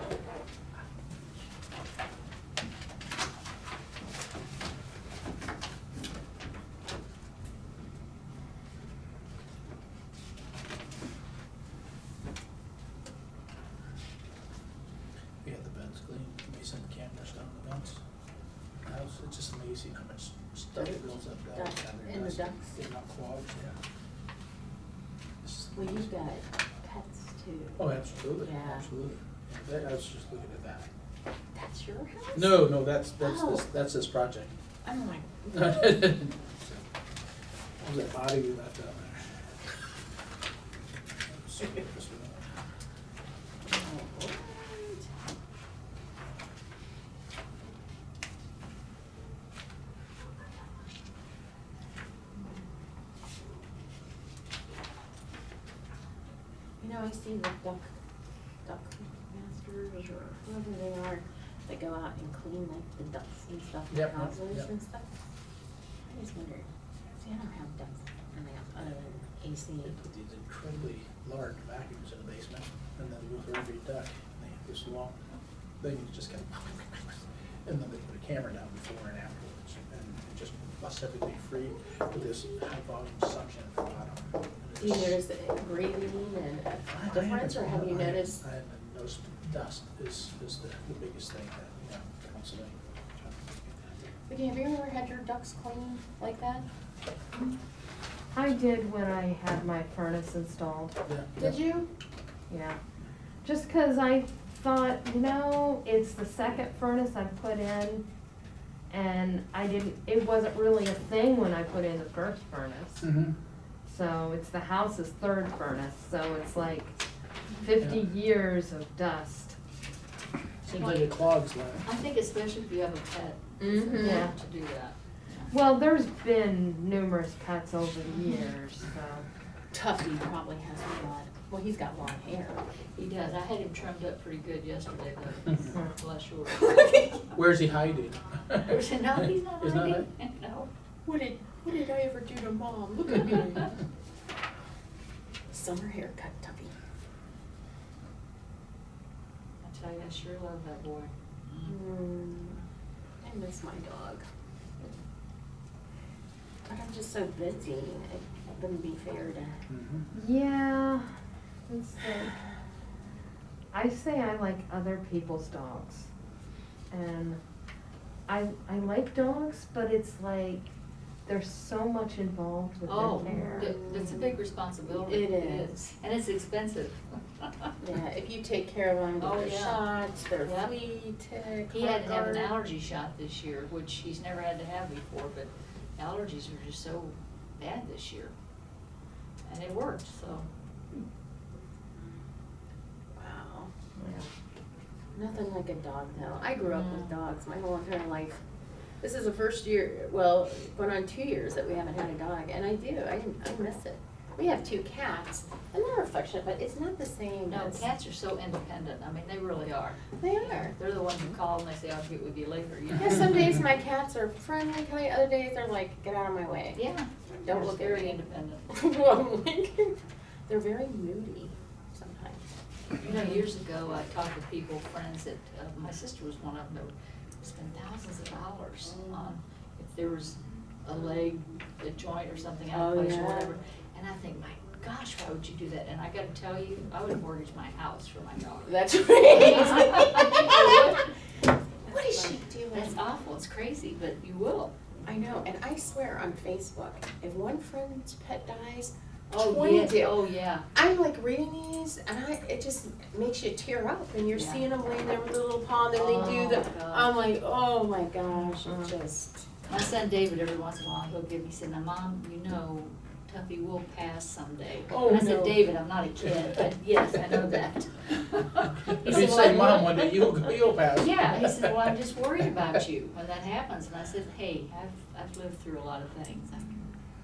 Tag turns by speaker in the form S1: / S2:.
S1: We had the beds cleaned, we sent cameras down the vents. House, it's just amazing how much stuff goes up down.
S2: Ducks,
S1: down there.
S2: and the ducks.
S1: They're not clogged, yeah. This is-
S2: Well, you've got pets too.
S1: Oh, absolutely,
S2: Yeah.
S1: absolutely. Yeah, that- I was just looking at that.
S2: That's your house?
S1: No, no, that's, that's, this
S2: Oh.
S1: that's this project.
S2: I'm like,
S1: So, What was that body we left out there?
S2: oh, what? You know, I see the duck, duck masters or whoever they are, that go out and clean like the ducks and stuff, the
S1: Yep,
S2: houses
S1: yep.
S2: and stuff. I just wondered, see, I don't have ducks, in my house other than AC.
S1: They put these incredibly large vacuums in the basement, and then they go through every duct, and they have this long, thing that just kind of, and then they put a camera down before and afterwards, and it just busts everything free with this high volume suction at the bottom.
S2: Do you notice a breathing and
S1: I- I
S2: a difference, or have you
S1: haven't- I-
S2: noticed?
S1: I haven't noticed, dust is, is the, the biggest thing that, you know, constantly.
S2: Okay, have you ever had your ducks cleaned like that?
S3: I did when I had my furnace installed,
S1: Yeah,
S2: Did
S1: yeah.
S2: you?
S3: yeah. Just 'cause I thought, you know, it's the second furnace I put in, and I didn't, it wasn't really a thing when I put in the first furnace.
S1: Mhm.
S3: So it's the house's third furnace, so it's like fifty years of dust.
S1: Seems like it clogs like.
S4: I think especially if you have a pet, it's
S3: Mhm.
S4: important to do that.
S3: Well, there's been numerous pets over the years, so.
S2: Tuffy probably has a lot, well, he's got long hair.
S4: He does, I had him trimmed up pretty good yesterday, though,
S3: Mhm.
S4: bless your.
S1: Where's he hiding?
S4: No, he's not
S1: He's not
S4: hiding, no.
S2: What did, what did I ever do to mom? Look at me. Summer haircut, Tuffy.
S4: I tell you, I sure love that boy.
S2: Mm, I miss my dog. But I'm just so busy, it wouldn't be fair to.
S1: Mhm.
S3: Yeah, it's like, I say I like other people's dogs. And I, I like dogs, but it's like, there's so much involved with
S4: Oh,
S3: their care.
S4: th- that's a big responsibility.
S2: It is.
S4: And it's expensive.
S2: Yeah, if you take care of them,
S4: Oh,
S2: get their
S4: yeah.
S2: shots, their
S4: Yep.
S2: flea, tick,
S4: He had to have an
S2: heartworm.
S4: allergy shot this year, which he's never had to have before, but allergies are just so bad this year. And it worked, so.
S2: Wow.
S3: Yeah.
S2: Nothing like a dog though. I grew up with
S4: Mm.
S2: dogs my whole entire life. This is the first year, well, going on two years that we haven't had a dog, and I do. I, I miss it. We have two cats, and they're affectionate, but it's not the same.
S4: No,
S2: as-
S4: cats are so independent, I mean, they really are.
S2: They are.
S4: They're the ones who call and they say, I'll get with you later, you know?
S2: Yeah, some days my cats are friendly, Kelly. Other days they're like, get out of my way.
S4: Yeah.
S2: Don't
S4: They're
S2: look at
S4: Very
S2: me.
S4: independent.
S2: I'm like, they're very moody sometimes.
S4: You know, years ago, I talked to people, friends that, uh, my sister was one of them, that would spend thousands of dollars on, if there was a leg, a joint or something out of
S2: Oh,
S4: place or
S2: yeah.
S4: whatever. And I think, my gosh, why would you do that? And I gotta tell you, I would mortgage my house for my dog.
S2: That's right. what is she doing?
S4: That's awful, it's crazy, but you will.
S2: I know, and I swear on Facebook, if one friend's pet dies,
S4: Oh,
S2: Twenty
S4: yeah,
S2: do.
S4: oh, yeah.
S2: I'm like reading these, and I it just makes you tear up, and you're
S4: Yeah.
S2: seeing them laying there with a little paw, and then they do
S4: Oh,
S2: the.
S4: my gosh. Uh-huh.
S2: I'm like, oh my gosh,
S3: Mhm.
S2: it just.
S4: My son David, every once in a while, he'll give me, he said, now, mom, you know, Tuffy will pass someday.
S2: Oh,
S4: And I said,
S2: no.
S4: David, I'm not a kid, but yes, I know that. He
S1: If
S4: said,
S1: you
S4: "Well,
S1: say
S4: I'm
S1: mom
S4: not-"
S1: one day, you'll, you'll pass.
S4: Yeah, he said, well, I'm just worried about you when that happens, and I said, hey, I've, I've lived through a lot of things, I can